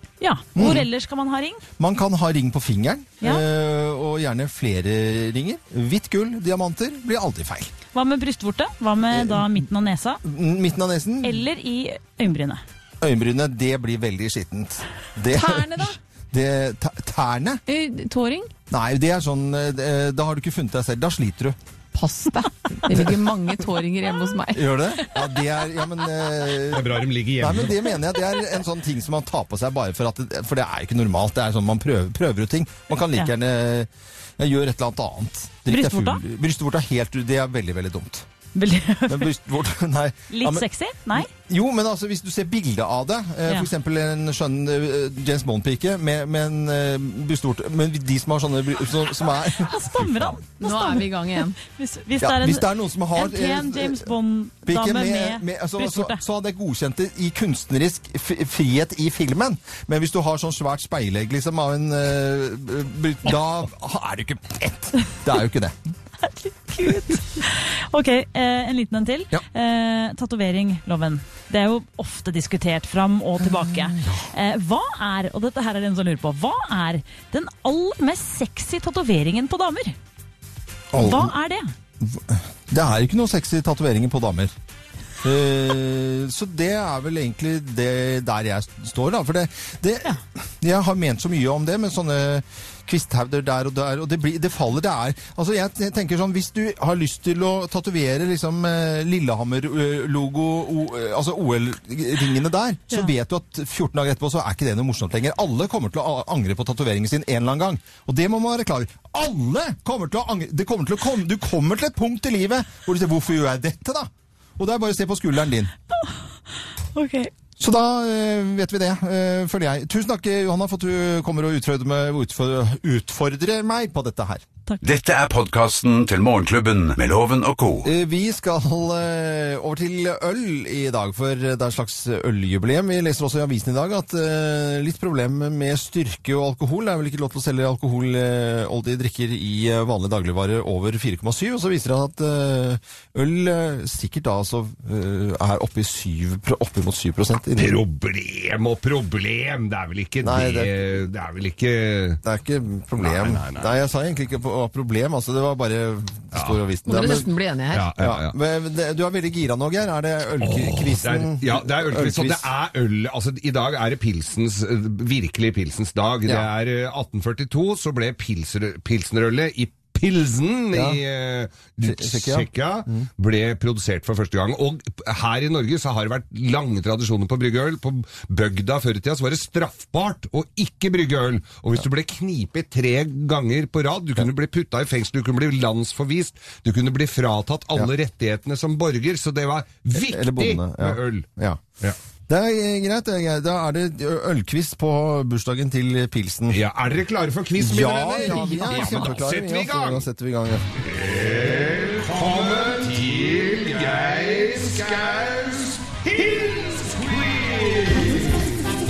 Ja, Mm. Hvor ellers kan man ha ring? Man kan ha ring på fingeren, Ja. eh, og gjerne flere ringer. Hvitt gull, diamanter, blir aldri feil. Hva med brystvorte? Hva med Eh, da midten av nesa? N- Midten av nesen, Eller i øyenbrynet? øyenbrynene, det blir veldig skittent. Det- Tærne, da? Det, tæ- tærne? Eh, Tåring? Nei, det er sånn eh, Da har du ikke funnet deg selv. Da sliter du. Pass deg. Det ligger mange tåringer hjemme hos meg. Gjør det? Ja, det er Ja, men eh, Det er bra de ligger Nei, men hjemme. Det mener jeg det er en sånn ting som man tar på seg bare for at det, For det er ikke normalt. Det er sånn man prøver, prøver ut ting. Man kan like Ja. gjerne jeg gjør et eller annet annet. Drikk deg full. Brystvorta? Brystvorta helt ut. Det er veldig, veldig dumt. Veldig- Men brystvorta, nei. Ja, Litt men- sexy? Nei? Jo, men altså, hvis du ser bilde av det, eh, Ja. for eksempel en skjønn eh, James Bond-pike med, med en eh, brystvorte Men de som har sånne bry- som, som er Da stammer han! Da Nå er stammer. vi i gang igjen. Hvis, hvis, ja, det er en, Hvis det er noen som har en pen eh, James Ikke Bond-dame med, altså, så, brystvorte så hadde jeg godkjent det i kunstnerisk f frihet i filmen. Men hvis du har sånn svært speilegg liksom, av en eh, bry- Da er det jo ikke pett! Det er jo ikke det. Gud. Ok, eh, en liten en til. Ja. Eh, Tatovering, loven. Det er jo ofte diskutert fram og tilbake. Mm, Eh, hva er, og dette her er det en som lurer på, hva er den aller mest sexy tatoveringen på damer? Hva er det? Det er ikke noe sexy tatoveringer på damer. Eh, så det er vel egentlig det der jeg står, da. For det, det Jeg har ment så mye om det, med sånne kvisthauger der og der, og det, blir, det faller det er. Altså jeg t- tenker sånn, Hvis du har lyst til å tatovere liksom, eh, Lillehammer-logo, o- eh, altså OL-ringene der, så Ja. vet du at 14 dager etterpå så er ikke det noe morsomt lenger. Alle kommer til å a- angre på tatoveringen sin en eller annen gang. Og det må man være klar over. Alle kommer til å angre det kommer til å komme, Du kommer til et punkt i livet hvor du sier 'hvorfor gjør jeg dette', da? Og det er bare å se på skulderen din. Så da eh, vet vi det, eh, føler jeg. Tusen takk, Johanna, for at du kommer og utfordrer meg, utfordrer, utfordrer meg på dette her. Dette er podkasten til Morgenklubben med Loven og Co. Eh, Vi skal eh, over til øl i dag, for det er et slags øljubileum. Vi leser også i avisen i dag at eh, litt problem med styrke og alkohol. Det er vel ikke lov til å selge alkoholholdige drikker i eh, vanlige dagligvarer over 4,7. Og så viser det at eh, øl eh, sikkert da altså eh, er oppe i 7, pro- oppimot 7 i Norge. Problem og problem, det er vel ikke Nei, det Det er vel ikke Det er ikke problem. Nei, Nei, nei, nei. jeg sa egentlig ikke på- problem, altså. Det var bare det står i avisen. Må Ja, dere men- nesten bli enige her. ja, ja, ja. ja, men det- Du er veldig gira nå, Geir. Er det Det er, ølkvissen? ja, det er ølquiz. Og det er øl altså, I dag er det pilsens, eh, virkelig pilsens dag. Ja. Det er eh, 1842, så ble pilser, pilsnerølet i Pilsen Ja. Mm. i eh, Tsjekkia. Tsjekkia ble produsert for første gang. Og her i Norge så har det vært lange tradisjoner på å brygge øl. På bygda før i tida så var det straffbart å ikke brygge øl. Og hvis du ble knipet tre ganger på rad, du kunne bli putta i fengsel, du kunne bli landsforvist, du kunne bli fratatt alle rettighetene som borger, så det var viktig Eller bonde. Ja. med øl. Ja. Ja. Det Det er eh, greit. det er greit. Da er det ølquiz på bursdagen til Pilsen. Ja, er dere klare for quiz, ja, mine venner? vi er men da kjempeklare. setter vi i Ja, så gang! Da setter vi i gang. Ja. Velkommen til Geir Skaus Hills-quiz!